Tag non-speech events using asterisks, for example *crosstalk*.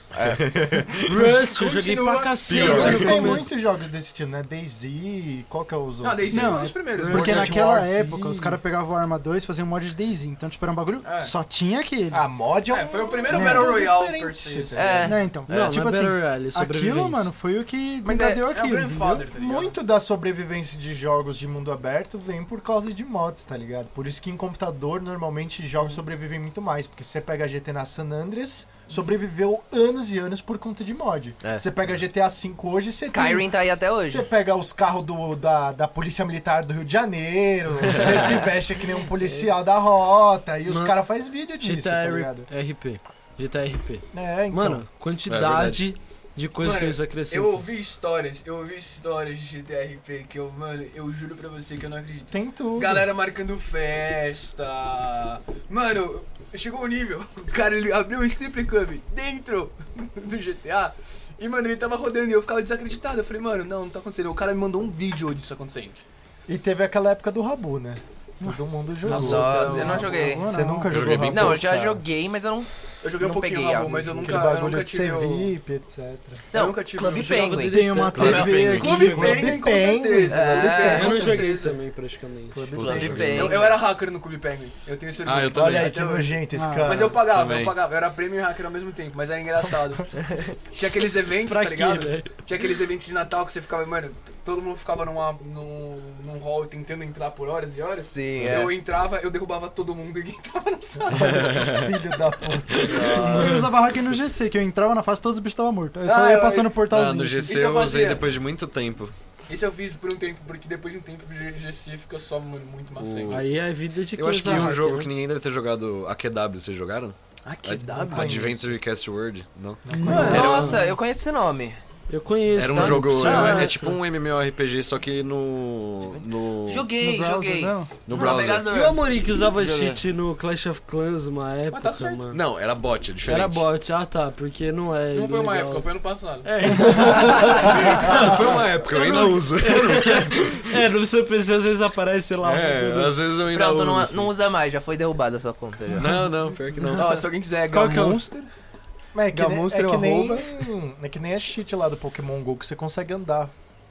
Rust, eu joguei pra cacete. Pior. no Mas Mas tem começo. muitos jogos desse tipo, né? DayZ, qual que é os outros? Não, Daisy Não, foi um dos primeiros. Porque World né? at naquela War, sim. época os caras pegavam o Arma 2 e faziam mod de Daisy. Então, tipo, era um bagulho. É. Só tinha aquele. Ah, mod é um... É, foi o primeiro Não, Battle é Royale diferente, per se. tá tá ligado? É. Né, então. Não, tipo não é assim, Battle Royale, sobrevivência. aquilo, mano, foi o que Mas é, desencadeou é o aquilo. grandfather, tá ligado? Muito da sobrevivência de jogos de mundo aberto vem por causa de mods, tá ligado? Por isso que em computador, normalmente, jogos sobrevivem muito mais. Porque você pega GTA San Andreas, sobreviveu anos e anos por conta de mod. É. Você pega GTA V hoje, você tem- Skyrim tá aí até Você hoje. pega os carros do- da, da Polícia Militar do Rio de Janeiro, você se veste que nem um policial da rota, e os Mano, caras fazem vídeo disso, GTA tá ligado? RP. GTA RP. É, então. Mano, quantidade de coisas Mano, que eles acrescentam. Eu ouvi histórias, eu ouvi histórias de GTRP que eu, mano, eu juro pra você que eu não acredito. tem tudo. Galera marcando festa. Mano, chegou o nível. O cara ele abriu um strip club dentro do GTA. E, mano, ele tava rodando e eu ficava desacreditado. Eu falei, mano, não, não tá acontecendo. O cara me mandou um vídeo disso acontecendo. E teve aquela época do Rabu, né? Todo mundo jogou. Nossa, eu não joguei. Você nunca Eu jogou joguei bem Rabu? Não, eu já joguei, mas eu não. Eu joguei um Não pouquinho peguei Rabu, a- mas eu Aquele nunca, eu bagulho nunca de ser tive o... VIP, etc. Eu Não, nunca tive Clube o- Penguin. Tem uma Clube TV aqui. Clube mano. Penguin, com certeza. É. Clube Penguin, Eu com não joguei certeza. também, praticamente. Clube Penguin. Eu, eu era hacker no Clube Penguin, eu tenho certeza. Ah, eu também. Olha aí que Até hoje. nojento esse Ah, cara. Mas eu pagava, Também. eu pagava. Eu era prêmio e hacker ao mesmo tempo, mas era engraçado. Tinha aqueles eventos, tá ligado? Tinha aqueles eventos de Natal que você ficava, mano, todo mundo ficava numa, num, num hall tentando entrar por horas e horas. Sim, é. Eu entrava, eu derrubava todo mundo e *laughs* ninguém tava na sala. Filho da puta. Eu usava hack no GC, que eu entrava na fase todos os bichos estavam mortos. Eu só Ah, ia eu- passando o Ah, portalzinho. no assim. GC Isso eu eu usei fazia. depois de muito tempo. Isso eu fiz por um tempo, porque depois de um tempo o GC fica só, mano, muito maçante. Aí é a vida de Eu quem acho que usa um hack, jogo né? que ninguém deve ter jogado, AQW, vocês jogaram? Ah, que W? Adventure Cast World? Não. Mano, nossa, eu conheço esse nome. Eu conheço. Era um tá? jogo. Ah, é, é tipo um MMORPG, só que no. No, Joguei, assim, No browser, joguei. não? no Na E browser. o pegador. Amorim que usava cheat no Clash of Clans uma época, tá certo. mano? Não, era bot, é diferente. Era bot, ah tá, porque não é. Não foi uma legal. época, foi ano passado. Não, *laughs* foi uma época, eu ainda uso. *laughs* É, no seu PC às vezes aparece lá. *laughs* um- É, às vezes eu ainda Pronto, uso. não, assim. não usa mais, já foi derrubada a sua conta. já. Não, não, pior que não. Ó, se alguém quiser Qual que é o- Monster, Mas é que, nem, Monster é, que arroba. nem, é que nem a cheat lá do Pokémon GO que você consegue andar.